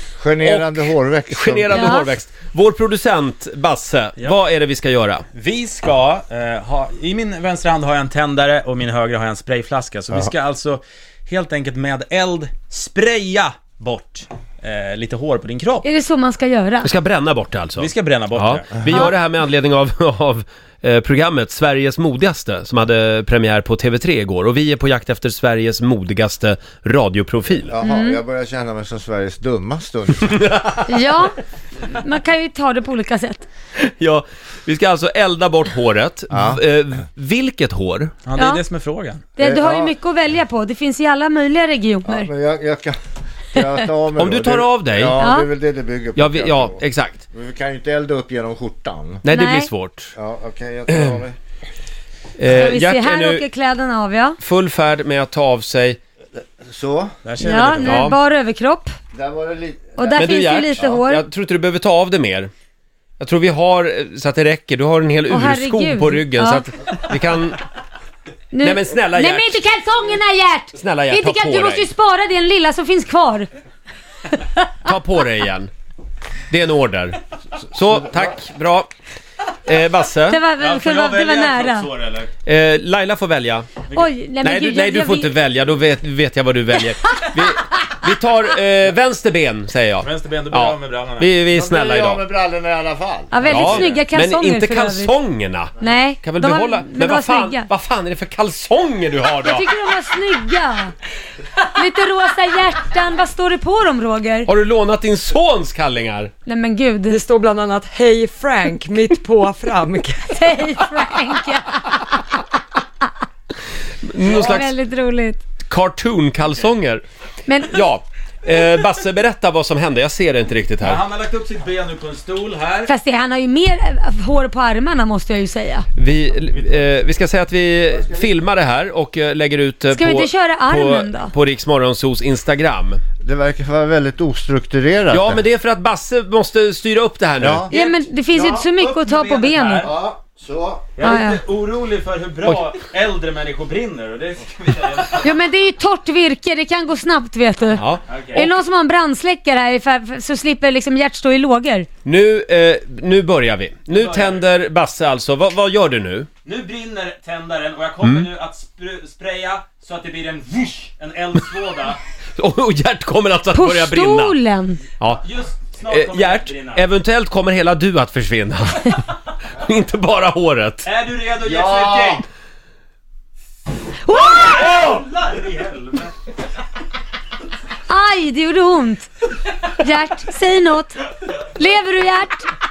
Generande hårväxt. som- Generande Ja. hårväxt. Vår producent Basse, Ja. vad är det vi ska göra? Vi ska eh, ha, i min vänstra hand har jag en tändare och min högra har jag en sprayflaska. Så vi ska alltså helt enkelt med eld spraya bort eh, lite hår på din kropp. Är det så man ska göra? Vi ska bränna bort det alltså. Vi ska bränna bort ja. det. Vi gör det här med anledning av, av eh, programmet Sveriges modigaste som hade premiär på TV3 igår och vi är på jakt efter Sveriges modigaste radioprofil. Jaha, jag börjar känna mig som Sveriges dummaste ungefär. Ja, man kan ju ta det på olika sätt. Ja, vi ska alltså elda bort håret. Ja. V- eh, vilket hår? Ja, det är Ja. det som är frågan. Eh, Det, du har ju Ja. mycket att välja på, det finns i alla möjliga Ja, regioner. men jag, jag kan... kan Jag ta av mig Om då? du tar Det- av dig? Ja, Ja. det är väl det det bygger på. Ja, vi, kan jag ja tro. exakt. Men vi kan ju inte elda upp genom skjortan. Nej, det Nej. blir svårt. Ja, okej, jag tar av mig. Ska Eh, vi se, Jack är här nu åker kläderna av ja. full färd med att ta av sig... Så, Där känner Ja, vi nu lite. är Ja. det bar överkropp. där var det lite... Och där Men du, finns det ju Gert, lite ja. hår. Jag tror inte du behöver ta av det mer. Jag tror vi har, eh, så att det räcker, du har en hel Åh, urskog herregud. på ryggen Ja. så att vi kan... Nu... Nej, men snälla, Nej Gert. men inte kalsongerna Gert! Snälla, Gert, inte ta på Du måste dig. ju spara den lilla som finns kvar. Ta på dig igen. Det är en order. Så, tack, bra. Eh, Det Basse, var, Ja, får det jag var, det var välja en nära. kroppshår, eller? eh, Laila får välja. Oj, nej men Nej, gud, du, nej, jag, du jag får vet- inte välja, då vet, vet jag vad du väljer. Vi, vi tar eh, vänster ben, säger jag. Vänster ben, du blir Ja. av med brallorna. Vi, vi är Då blir snälla jag av idag. med brallorna i alla fall. Ja, väldigt Ja, snygga kalsonger Men inte för övrigt. kalsongerna. Nej, Kan väl de var- behålla... men men de var vad, fan, snygga. vad fan är det för kalsonger du har Jag då? tycker de var snygga. Lite rosa hjärtan, vad står det på dem Roger? Har du lånat din sons kallingar? Nej men gud. Det står bland annat Hej Frank mitt på Frank. Hej Frank! Någon slags Väldigt roligt. cartoon-kalsonger? Men Ja. Eh, Basse, berätta vad som hände. Jag ser det inte riktigt här. Han har lagt upp sitt ben nu på en stol här. fast det, han har ju mer eh, hår på armarna måste jag ju säga. Vi, eh, vi ska säga att vi filmar det här och eh, lägger ut eh, Ska på, vi inte köra armen på, då? på Rix Morgonzos Instagram. Det verkar vara väldigt ostrukturerat. Ja, men det är för att Basse måste styra upp det här nu. Ja. Ja men det finns ju inte så mycket att ta på benen. Ja, så. Jag är Ah, lite orolig för hur bra äldre människor brinner och det ska vi säga. Ja men det är ju torrt virke, det kan gå snabbt vet du. Ja. Är det någon som har en brandsläckare här ifall- så slipper liksom Gert stå i lågor? Nu, eh, nu börjar vi. Nu tänder Basse alltså. Va, vad gör du nu? Nu brinner tändaren och jag kommer Mm. nu att spr- spraya så att det blir en vush, en eldsvåda. Och och Gert kommer alltså att På börja brinna. stolen! Ja. Just snart Eh, kommer det att Gert, brinna. eventuellt kommer hela du att försvinna. Inte bara håret. Är du redo Gert Ja! Fylking? Åh! Jävlar i helvete! Aj, det gjorde ont! Gert, säg något. Lever du Gert?